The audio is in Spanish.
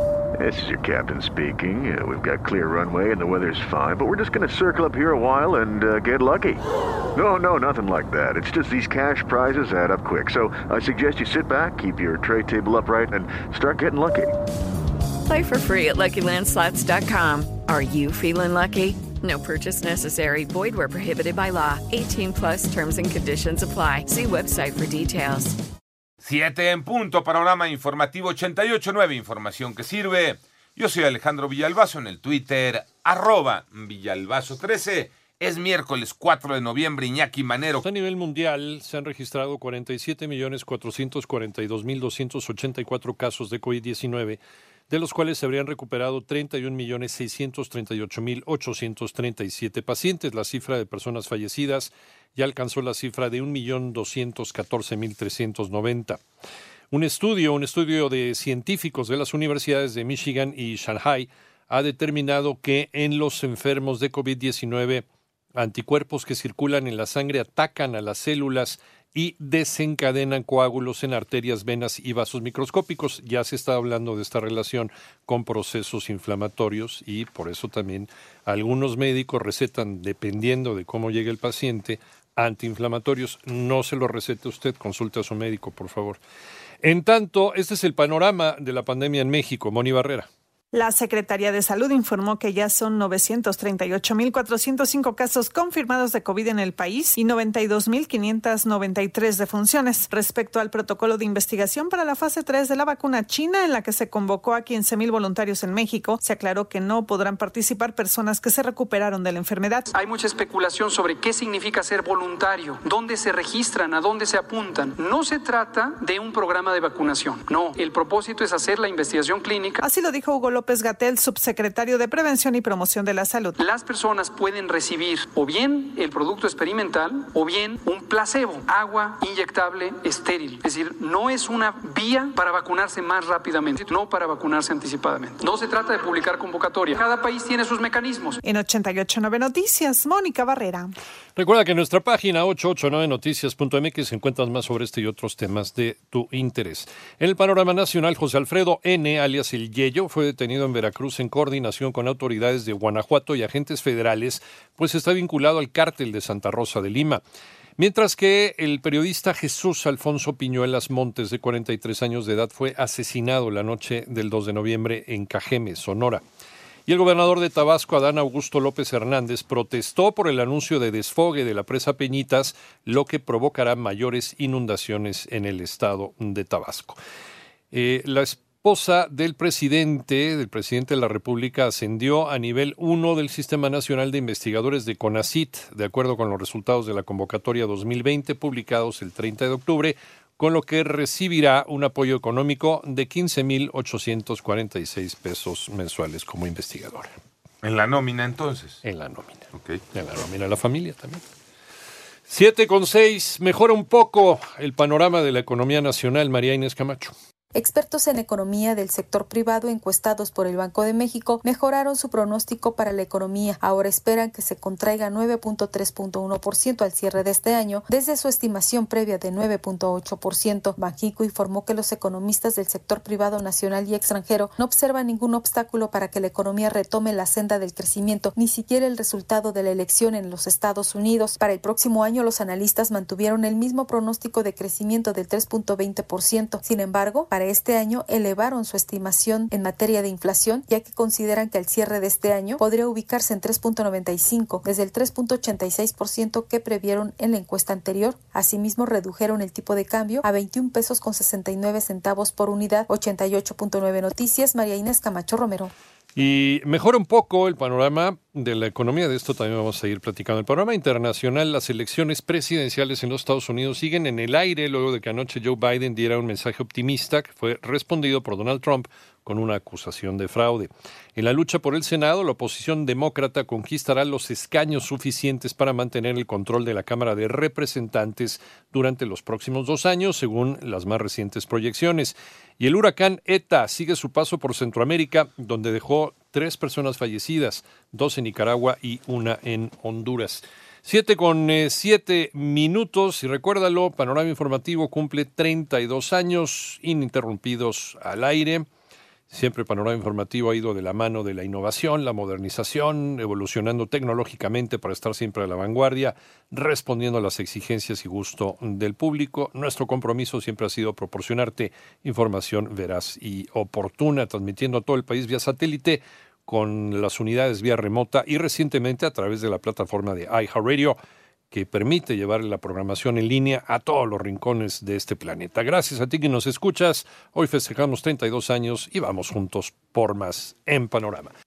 This is your captain speaking. Uh, we've got clear runway and the weather's fine, but we're just going to circle up here a while and uh, get lucky. No, no, nothing like that. It's just these cash prizes add up quick. So I suggest you sit back, keep your tray table upright, and start getting lucky. Play for free at LuckyLandSlots.com. Are you feeling lucky? No purchase necessary. Void where prohibited by law. 18 plus terms and conditions apply. See website for details. Siete en punto, panorama informativo 88.9, información que sirve. Yo soy Alejandro Villalbazo en el Twitter, arroba Villalbazo13. Es miércoles 4 de noviembre, Iñaki Manero. A nivel mundial se han registrado 47.442.284 casos de COVID-19, de los cuales se habrían recuperado 31.638.837 pacientes. La cifra de personas fallecidas ya alcanzó la cifra de 1.214.390. Un estudio, un estudio de científicos de las universidades de Michigan y Shanghai ha determinado que en los enfermos de COVID-19 anticuerpos que circulan en la sangre atacan a las células y desencadenan coágulos en arterias, venas y vasos microscópicos. Ya se está hablando de esta relación con procesos inflamatorios y por eso también algunos médicos recetan, dependiendo de cómo llegue el paciente, antiinflamatorios. No se lo recete usted, consulte a su médico, por favor. En tanto, este es el panorama de la pandemia en México. Moni Barrera. La Secretaría de Salud informó que ya son 938.405 casos confirmados de COVID en el país y 92.593 defunciones. Respecto al protocolo de investigación para la fase 3 de la vacuna china, en la que se convocó a 15.000 voluntarios en México, se aclaró que no podrán participar personas que se recuperaron de la enfermedad. Hay mucha especulación sobre qué significa ser voluntario, dónde se registran, a dónde se apuntan. No se trata de un programa de vacunación. No, el propósito es hacer la investigación clínica. Así lo dijo Hugo López Gatel, subsecretario de Prevención y Promoción de la Salud. Las personas pueden recibir o bien el producto experimental o bien un placebo, agua inyectable estéril. Es decir, no es una vía para vacunarse más rápidamente, no para vacunarse anticipadamente. No se trata de publicar convocatoria. Cada país tiene sus mecanismos. En 889 Noticias, Mónica Barrera. Recuerda que en nuestra página 889noticias.mx encuentras más sobre este y otros temas de tu interés. En el panorama nacional, José Alfredo N., alias El Yello, fue detenido en Veracruz en coordinación con autoridades de Guanajuato y agentes federales, pues está vinculado al cártel de Santa Rosa de Lima. Mientras que el periodista Jesús Alfonso Piñuelas Montes, de 43 años de edad, fue asesinado la noche del 2 de noviembre en Cajeme, Sonora. Y el gobernador de Tabasco, Adán Augusto López Hernández, protestó por el anuncio de desfogue de la presa Peñitas, lo que provocará mayores inundaciones en el estado de Tabasco. Eh, la esposa del presidente, del presidente de la República, ascendió a nivel 1 del Sistema Nacional de Investigadores de CONACIT, de acuerdo con los resultados de la convocatoria 2020 publicados el 30 de octubre, con lo que recibirá un apoyo económico de 15.846 pesos mensuales como investigadora. ¿En la nómina entonces? En la nómina. Ok. En la nómina de la familia también. 7 con 6. Mejora un poco el panorama de la economía nacional, María Inés Camacho. Expertos en economía del sector privado encuestados por el Banco de México mejoraron su pronóstico para la economía. Ahora esperan que se contraiga 9.3.1% al cierre de este año, desde su estimación previa de 9.8%. Banjico informó que los economistas del sector privado nacional y extranjero no observan ningún obstáculo para que la economía retome la senda del crecimiento, ni siquiera el resultado de la elección en los Estados Unidos. Para el próximo año, los analistas mantuvieron el mismo pronóstico de crecimiento del 3.20%. Sin embargo, para este año elevaron su estimación en materia de inflación, ya que consideran que al cierre de este año podría ubicarse en 3.95 desde el 3.86% que previeron en la encuesta anterior. Asimismo, redujeron el tipo de cambio a 21 pesos con 69 centavos por unidad. 88.9 Noticias, María Inés Camacho Romero. Y mejora un poco el panorama de la economía. De esto también vamos a seguir platicando. El panorama internacional, las elecciones presidenciales en los Estados Unidos siguen en el aire luego de que anoche Joe Biden diera un mensaje optimista que fue respondido por Donald Trump con una acusación de fraude. En la lucha por el Senado, la oposición demócrata conquistará los escaños suficientes para mantener el control de la Cámara de Representantes durante los próximos dos años, según las más recientes proyecciones. Y el huracán ETA sigue su paso por Centroamérica, donde dejó tres personas fallecidas, dos en Nicaragua y una en Honduras. Siete con eh, siete minutos y recuérdalo, Panorama Informativo cumple 32 años ininterrumpidos al aire. Siempre Panorama Informativo ha ido de la mano de la innovación, la modernización, evolucionando tecnológicamente para estar siempre a la vanguardia, respondiendo a las exigencias y gusto del público. Nuestro compromiso siempre ha sido proporcionarte información veraz y oportuna, transmitiendo a todo el país vía satélite con las unidades vía remota y recientemente a través de la plataforma de iHeartRadio que permite llevar la programación en línea a todos los rincones de este planeta. Gracias a ti que nos escuchas. Hoy festejamos 32 años y vamos juntos por más en Panorama.